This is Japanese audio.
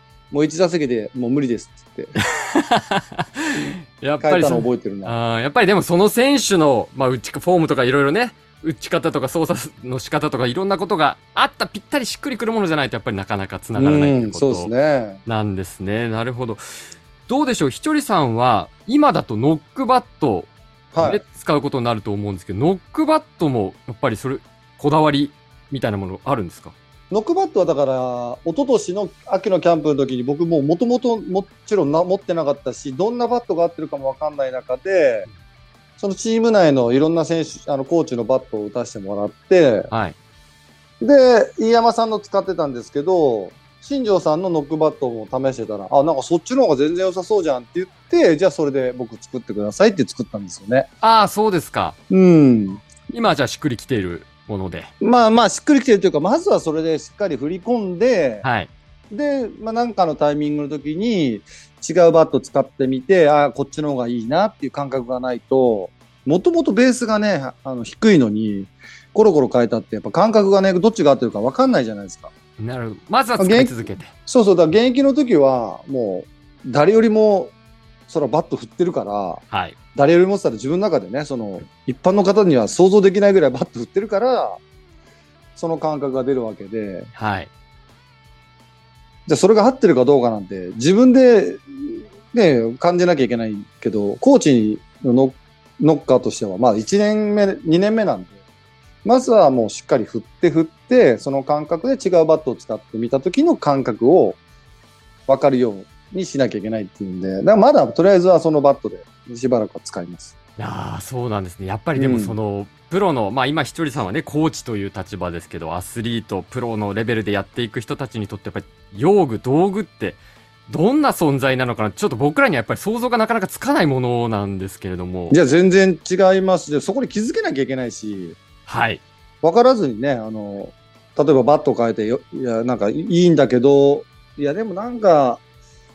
もう1打席でもう無理ですって言ってやっぱ変えりたそのの覚えてるな。あーやっぱりでもその選手の、まあ、打ちか、フォームとかいろいろね、打ち方とか操作の仕方とかいろんなことがあったぴったりしっくりくるものじゃないとやっぱりなかなか繋がらないってうんこそうとですね。なんですね。なるほど。どうでしょうひとりさんは、今だとノックバットはでい。使うことになると思うんですけど、ノックバットもやっぱりそれ、こだわりみたいなものあるんですかノックバットはだから、一昨年の秋のキャンプの時に僕ももともともちろんな持ってなかったし、どんなバットが合ってるかもわかんない中で、そのチーム内のいろんな選手、あのコーチのバットを打たせてもらって、はい。で、飯山さんの使ってたんですけど、新庄さんのノックバットも試してたら、あ、なんかそっちの方が全然良さそうじゃんって言って、じゃあそれで僕作ってくださいって作ったんですよね。ああ、そうですか。うん。今はじゃあしっくりきているもので。まあまあ、しっくりきてるというか、まずはそれでしっかり振り込んで、はい。で、まあなんかのタイミングの時に違うバット使ってみて、あ、こっちの方がいいなっていう感覚がないと、もともとベースがね、あの低いのに、コロコロ変えたってやっぱ感覚がね、どっちが合ってるか分かんないじゃないですか。なるほど。まずは使い続けて。そうそう、だから現役の時は、もう、誰よりも、そらバット振ってるから、はい。誰よりもって言ったら自分の中でね、その、一般の方には想像できないぐらいバット振ってるから、その感覚が出るわけで、はい。じゃあそれが合ってるかどうかなんて、自分で、ね、感じなきゃいけないけど、コーチのノノッカーとしては、まあ1年目、2年目なんで、まずはもうしっかり振って振って、その感覚で違うバットを使ってみた時の感覚を分かるようにしなきゃいけないっていうんで、だからまだとりあえずはそのバットでしばらくは使います。ああ、そうなんですね。やっぱりでうもんその、プロの、まあ今ひとりさんはね、コーチという立場ですけど、アスリート、プロのレベルでやっていく人たちにとって、やっぱり用具、道具って、どんな存在なのかな、ちょっと僕らにはやっぱり想像がなかなかつかないものなんですけれども。じゃあ全然違いますで、そこに気づけなきゃいけないし、はい。分からずにね、あの、例えばバットを変えてよ、いや、なんかいいんだけど、いや、でもなんか、